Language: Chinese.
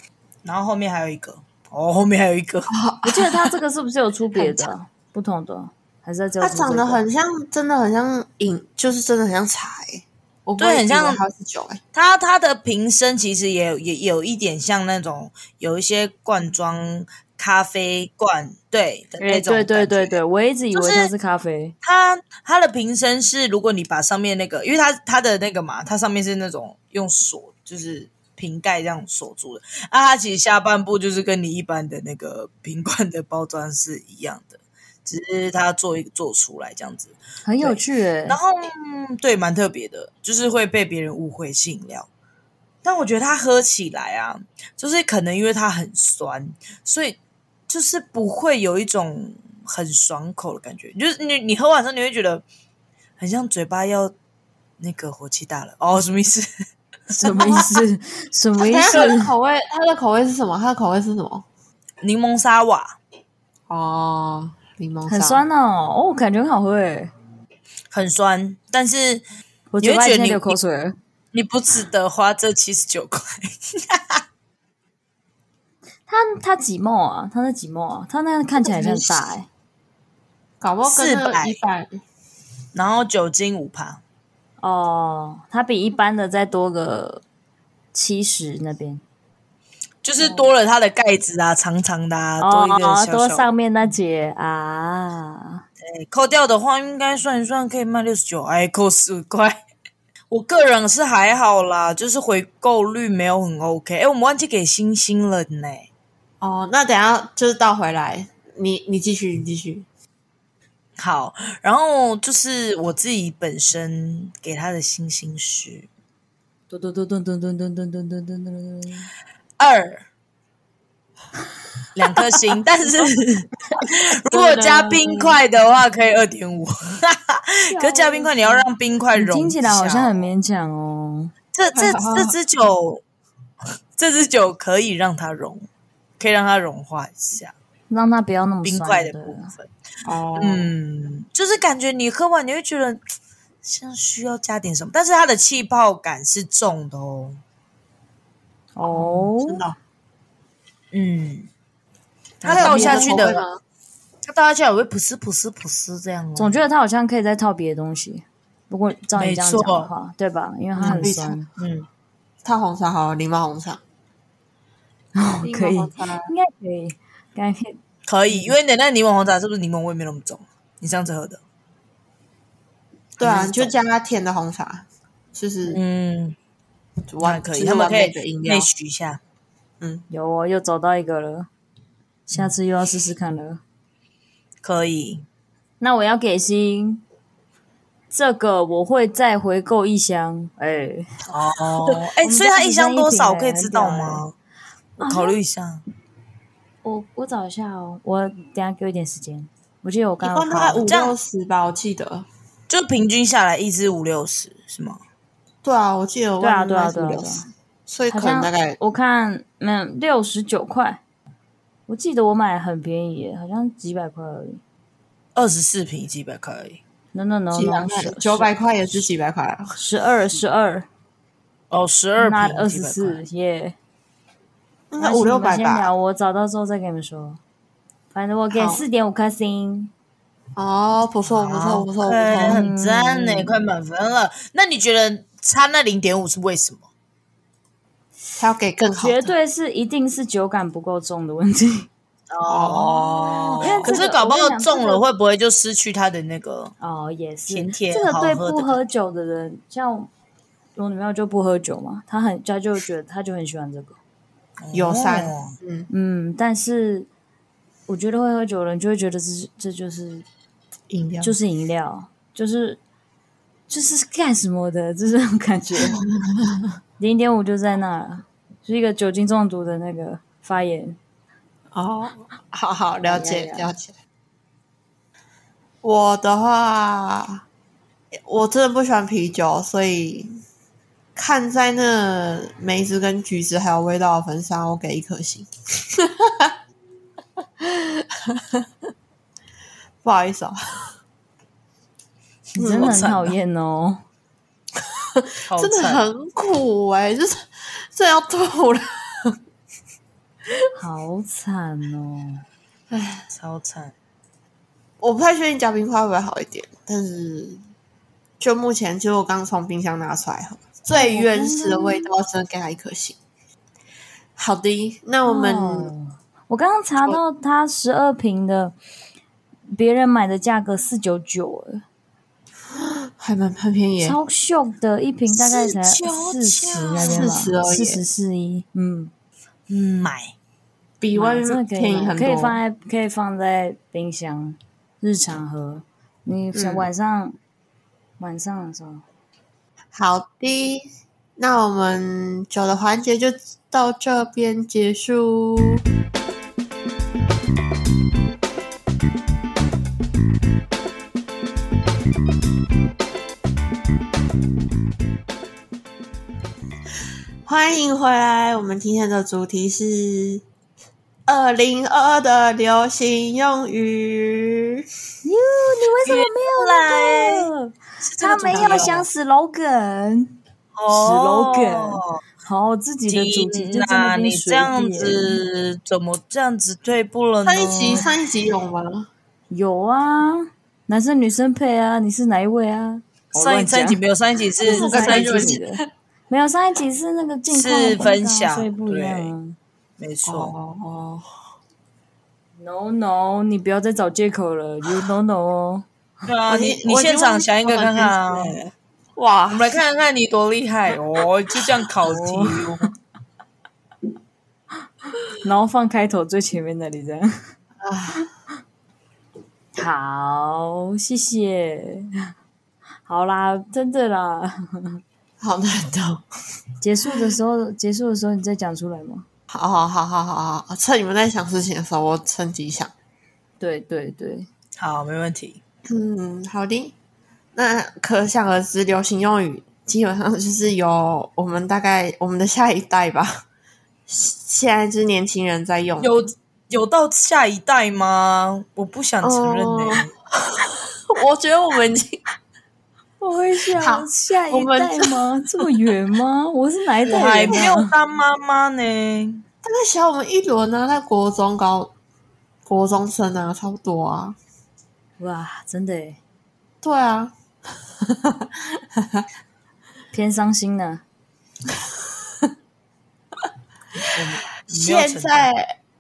然后后面还有一个，哦，后面还有一个，我记得它这个是不是有出别的、不同的，还是在它长得很像，真的很像饮，就是真的很像茶诶、我不会对很像以为它是酒诶、欸它它的瓶身其实也有也有一点像那种有一些罐装咖啡罐对的哎、那种、对对对，对，我一直以为就是它是咖啡，它它的瓶身是如果你把上面那个，因为它它的那个嘛，它上面是那种用锁就是瓶盖这样锁住的啊，它其实下半部就是跟你一般的那个瓶罐的包装是一样的，只是它做一做出来这样子。很有趣哎、然后、嗯对，蛮特别的，就是会被别人误会是饮料。但我觉得它喝起来啊，就是可能因为它很酸，所以就是不会有一种很爽口的感觉。就是你你喝完之后，你会觉得很像嘴巴要那个火气大了哦，什么意思？什么意思？什么意啊等一下思它？的口味，它的口味是什么？它的口味是什么？柠檬沙瓦哦，柠檬很沙酸哦，哦，感觉很好喝哎、很酸，但是我你嘴会巴觉已得经你流口水了。你不值得花这七十九块。他他几毛啊？他那几毛啊？他那看起来像大哎、搞不好跟那个400一百然后酒精五趴，哦，他比一般的再多个七十那边就是多了它的盖子啊，长长的啊，哦多一个小小的多上面那节啊，扣掉的话，应该算一算可以卖六十九，哎，扣十块。 我个人是还好啦，就是回购率没有很 OK。哎，我们忘记给星星了呢。哦，那等一下就是倒回来，你你继续，你继续。好，然后就是我自己本身给他的星星是咚咚咚咚咚咚咚咚咚咚咚咚咚，二，两颗星。但是如果加冰块的话，可以二点五。可是加冰块，你要让冰块融，听起来好像很勉强哦。这这这支酒，这支酒可以让它融，可以让它融化一下让它不要那么冰酸块的对部分。哦，嗯，就是感觉你喝完你会觉得嘖像需要加点什么，但是它的气泡感是重的哦。哦，真的哦。嗯，它还有倒别下去口味的，嗯吗？它倒下去也会噗呲噗呲噗呲这样哦。总觉得它好像可以再套别的东西。如果照你这样讲没错的话，对吧？因为它很酸，嗯，套红茶好了，柠檬红茶。哦，可以，柠檬红茶应该可以，感觉可以可嗯以，因为你那柠檬红茶是不是柠檬味没那么重？你上次喝的，对啊，嗯你就加甜的红茶，就是嗯，完可就以，是他们完可美以的饮料内。许一下。有哦，又找到一个了，下次又要试试看了。可以，那我要给星，这个我会再回购一箱，哎、 哦，哎、所以它一箱多少可以知道吗？我考虑一下，我我找一下哦，我等一下给我一点时间。我记得我一刚刚罐大概有五这样六十吧，我记得。就平均下来一支五六十是吗？对啊，我记得我对啊忘记对啊买是对啊五六对啊十所以好可能像大概我看没有六十九块，我记得我买很便宜耶，好像几百块而已。二十四瓶几百块而已。 no no no 几百 no，块，九百块也是几百块啊。十二十二，哦，十二那瓶二十几百四块耶，应该五六百没关系你们先吧。聊，我找到之后再跟你们说。反正我给好四点五颗星，哦，不错，不错，好不错，不对错。很赞呢，快满分了。那你觉得差那零点五是为什么？他要给更好的，绝对是一定是酒感不够重的问题。哦因为可这是个搞不我跟好你讲中这了个会不会就失去它的那个？哦，也是，甜甜这个好对喝的不感喝酒的人，像我女朋友就不喝酒嘛，她很她就觉得她就很喜欢这个，友善哦嗯，嗯，但是我觉得会喝酒的人就会觉得这是这就是饮料就是饮料，就是就是干什么的，就是这种感觉， 零点五就在那了，是一个酒精中毒的那个发言，哦，好好了解哎呀呀了解。我的话，我真的不喜欢啤酒，所以看在那梅子跟橘子还有味道的份上，我给一颗星。 不好意思哦，你真的好很惨啊讨厌哦。好真的惨很苦哎、就是真的要吐了。好惨哦！超惨。我不太确定加冰块会不会好一点，但是就目前，就我刚从冰箱拿出来喝，最原始的味道，真的给它一颗星。好的，那我们、哦我刚刚查到它十二瓶的，别人买的价格四九九，还蛮很便宜耶，超秀的，一瓶大概才四十499那边吧， 40而已四十四一，嗯，嗯，买比外真的面可便以宜买，很可以放多。在可以放在冰箱日常喝，你嗯晚上、晚上的时候，好的，那我们酒的环节就到这边结束。欢迎回来，我们今天的主题是二零二二的流行用语。哟，你为什么没有那个？他没有想死老梗。slogan 哦好，自己的主题就真的那变你水这样扁子怎么这样子退步了呢？上一集上一集有吗？有啊，男生女生配啊，你是哪一位啊？上一上一集没有， 上一集哦是有，跟上三一集集是的， 没有上一集是那个近况的是分享所以不一样啊。没错，哦哦， No no，你不要再找借口了，You no no 哦。对啊，我你已经你现场想一个我已经看看啊，忘记我哇，们来看看你多厉害哦，就这样考 题哦，然后放开头最前面那里这样。好，谢谢。好啦，真的啦。好难懂。结束的时候，结束的时候你再讲出来吗？好好好好好好，趁你们在想事情的时候，我趁机想。对对对，好，没问题。嗯，好的。那可想而知，流行用语基本上就是由我们大概我们的下一代吧， 现在就是年轻人在用。有有到下一代吗？我不想承认呢、哦我觉得我们已经我会好想下我一们代吗？ 这么远吗？我是哪一我还代没人有啊？当妈妈呢。 大概小我们一轮呢、啊，在国中高国中生啊，差不多啊。 哇，真的耶对啊，偏伤心呢。没有现成在